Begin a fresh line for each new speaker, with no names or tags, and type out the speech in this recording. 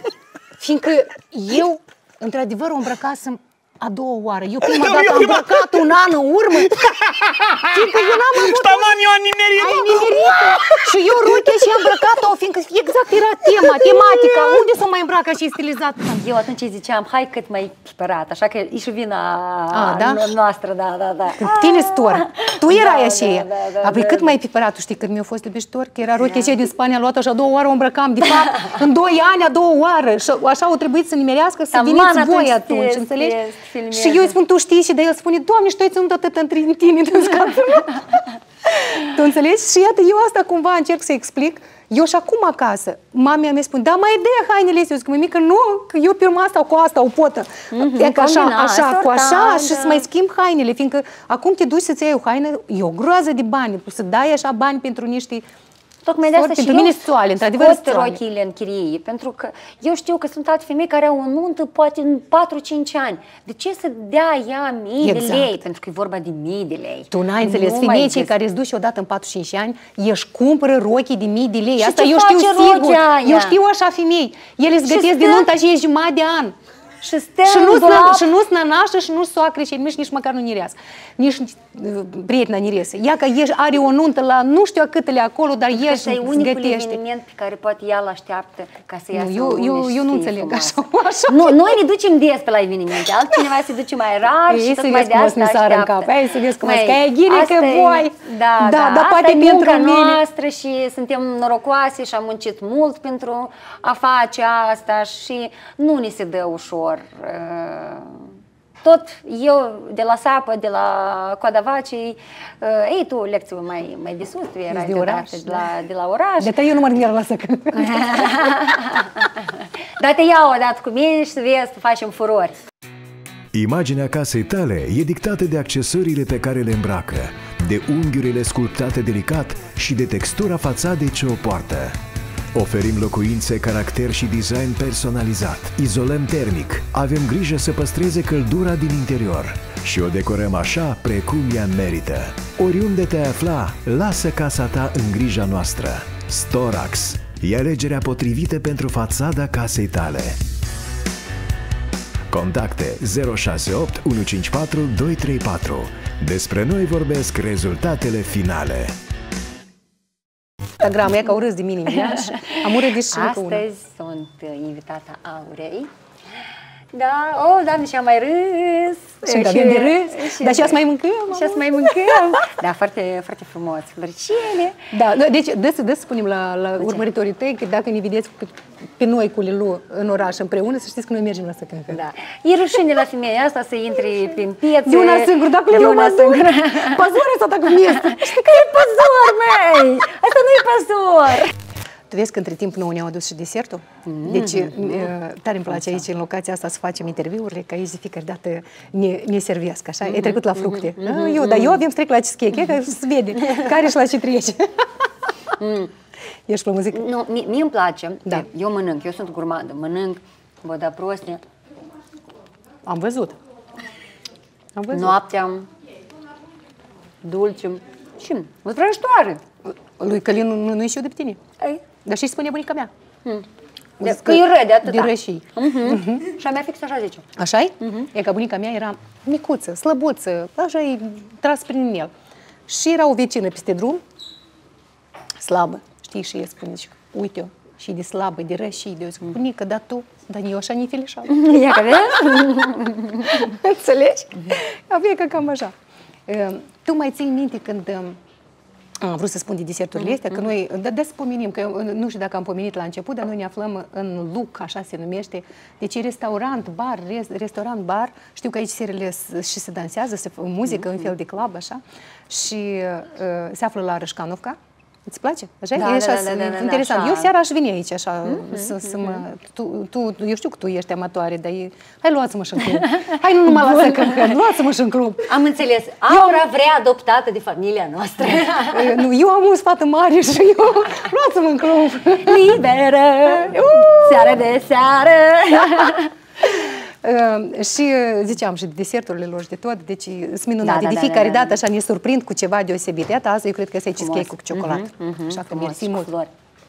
Fiindcă eu, într-adevăr, o îmbrăcasem a doua oară. Eu prima dată am îmbrăcat un an în urmă. Fiindcă eu n-am avut...
Ștaman, eu am nimerit
Ai nimerit-o. Și eu rochia și am îmbrăcat-o, fiindcă exact era tema, tematica. Unde să mai îmbracă și stilizat?
Eu atunci îi ziceam, hai cât mai piperat, așa că e și vina
A, da?
no- noastră, da, da, da.
Tine stor. Tu erai
Da,
așa.
da, da, da,
Apoi
da,
cât
da.
mai piperat, tu știi, când mi-a fost iubiștor, că era rochia aceea din Spania, a luat-o și a doua oară o îmbrăcam. De fapt, în doi ani, a doua oară. Și așa au trebuit să nimerească, să
Taman
veniți
atunci
voi
să
atunci,
te-
înțelegi?
Să te filmeze.
Și eu îi spun, tu știi, și de el spune, Doamne, și tu ai ținut atât în tine, în scatul meu. Tu înțelegi? Și iată, eu asta cumva încerc să explic. Eu și acum acasă, mama mea spune, da, mai dă hainele astea. Eu zic, mămică, nu, că eu pe urmă asta cu asta o potă.
Mhm,
E că așa,
combina,
așa, cu așa
sorta,
și
da.
să mai schimb hainele, fiindcă acum te duci să-ți iei o haină, e o groază de bani, să dai așa bani pentru niște
Tocmai de asta
Foarte,
și
pentru
eu
mine soale, într-adevăr
scot
soale.
rochile în chirie, pentru că eu știu că sunt alte femei care au o nuntă poate în 4-5 ani. De ce să dea ea mii
Exact.
de lei? Pentru că e vorba de mii de lei.
Tu n-ai înțeles,
Nu
femeii
mai
cei
găs-
care îți duci odată în 45 ani, își cumpără rochii de mii de lei.
Și
Asta
ce
eu știu
face
sigur.
rochia aia?
Eu știu așa femei. Ele îți
Și
gătesc de
stă-
nunta și e jumătate de an.
Și stă
Și
în
nu-s
dulap.
na- și nu-s nănașă și nu-s soacră și nici, nici măcar nu nireasă. Nici uh, prietena niresă. Ea că e, are o nuntă la nu știu a câtele acolo, dar
Că
el
ăsta e
îți
unicul
gătește.
eveniment pe care poate ea îl așteaptă ca să
Nu,
iasă
eu-
în lume
eu-
și
eu
să
nu
fie
înțeleg
frumoasă.
așa- așa.
Nu, noi ne ducem des pe la evenimente, altcineva se duce mai rar și
Ei, să
tocmai
vezi
de
cum o
asta
să ne sară în
așteaptă.
cap. Ei, să vezi cum o să-
Măi,
că e ghine că
asta e-
voi.
Da,
Da,
da,
dar
asta
poate
e
pentru
munca
mine.
noastră și suntem norocoase și am muncit mult pentru a face asta și nu ni se dă ușor. Uh, tot eu de la sapă, de la coada vacii, uh, ei tu lecții mai, mai de sus, tu erai
de
de,
oraș,
de, la, de la oraș.
De eu nu mă gândeam la săcă.
Dar te iau odată cu mine și să vezi, să facem furori.
Imaginea casei tale e dictată de accesoriile pe care le îmbracă, de unghiurile sculptate delicat și de textura fațadei ce o poartă. Oferim locuințe, caracter și design personalizat. Izolăm termic. Avem grijă să păstreze căldura din interior și o decorăm așa precum ea merită. Oriunde te afla, lasă casa ta în grija noastră. Storax e alegerea potrivită pentru fațada casei tale. Contacte 068 154 234. Despre noi vorbesc rezultatele finale.
Instagram, e ca urâs de mine în Iași. Am urât de și încă una.
Astăzi sunt uh, invitata Aurei. Da, oh, doamne, și am mai râs.
Și da, de râs. Dar și ați mai mâncăm.
Și ați mai mâncăm. Da, foarte, foarte frumos. Floricele.
Da, da, deci des, des spunem la, la urmăritorii tăi că dacă ne vedeți pe, pe noi cu Lilu în oraș împreună, să știți că noi mergem la Săcâncă.
Da. E rușine la femeia asta să intri prin piețe.
De una singură, dacă
de
Lilu
una
mă duc.
singură.
Păzor asta dacă mi este.
Știi că e păzor, măi! Asta nu e păzor!
Tu vezi că între timp nouă ne-au adus și desertul? Deci, mm, tare îmi place aici, în locația asta, să facem interviurile, că aici de fiecare dată ne, ne servesc, așa? E trecut la fructe. Ah, Eu, dar eu avem să trec la cheesecake, că se vede care și la ce trece. Ești la muzică?
Nu, mie, mie îmi place.
Da.
Eu mănânc, eu sunt gurmandă, mănânc, vă da prostie.
Am văzut. Am văzut.
Noaptea, dulce și vrăjitoare.
Lui Călin nu, nu ieșiu de pe tine.
Ei,
Dar și spune bunica mea.
de,
Zic
că e ră de atâta.
De rășii.
Uh-huh. Și a mea fix așa zice.
așa e? E că bunica mea era micuță, slăbuță, așa e tras prin el. Și era o vecină peste drum, slabă, știi, și el spune, zice, uite eu, și de slabă, de rășii, de eu zic, bunică, dar tu, dar eu așa nifilișală.
Ia că vezi?
Înțelegi? Avea că cam așa. Uh, Tu mai ții minte când uh, am vrut să spun de deserturile astea, că noi, da, da să pomenim, că eu nu știu dacă am pomenit la început, dar noi ne aflăm în Luc, așa se numește, deci e restaurant, bar, res, restaurant, bar, știu că aici serile s- și se dansează, se face muzică, un fel de club, așa, și uh, se află la Rășcanovca, Îți place? Așa?
Da,
e
da,
așa,
da, da, da, da,
interesant.
așa.
Eu seara aș veni aici, așa, să, să mă... Tu, tu, eu știu că tu ești amatoare, dar e... Hai, luați-mă și în club. Hai, nu numai la săcăncări, luați-mă și în club.
Am înțeles. Aura vrea adoptată de familia noastră.
E, Nu, eu am un fată mare și eu... Luați-mă în club.
Liberă! Seară de seară!
Uh, și uh, ziceam și de deserturile lor și de tot, deci sunt minunate.
Da, da,
de
da,
fiecare
da, da,
dată așa ne surprind cu ceva deosebit. Iată, azi eu cred că ăsta e
Frumos.
cheesecake cu ciocolată. Așa că
Frumos,
mersi
cu
mult.
flori.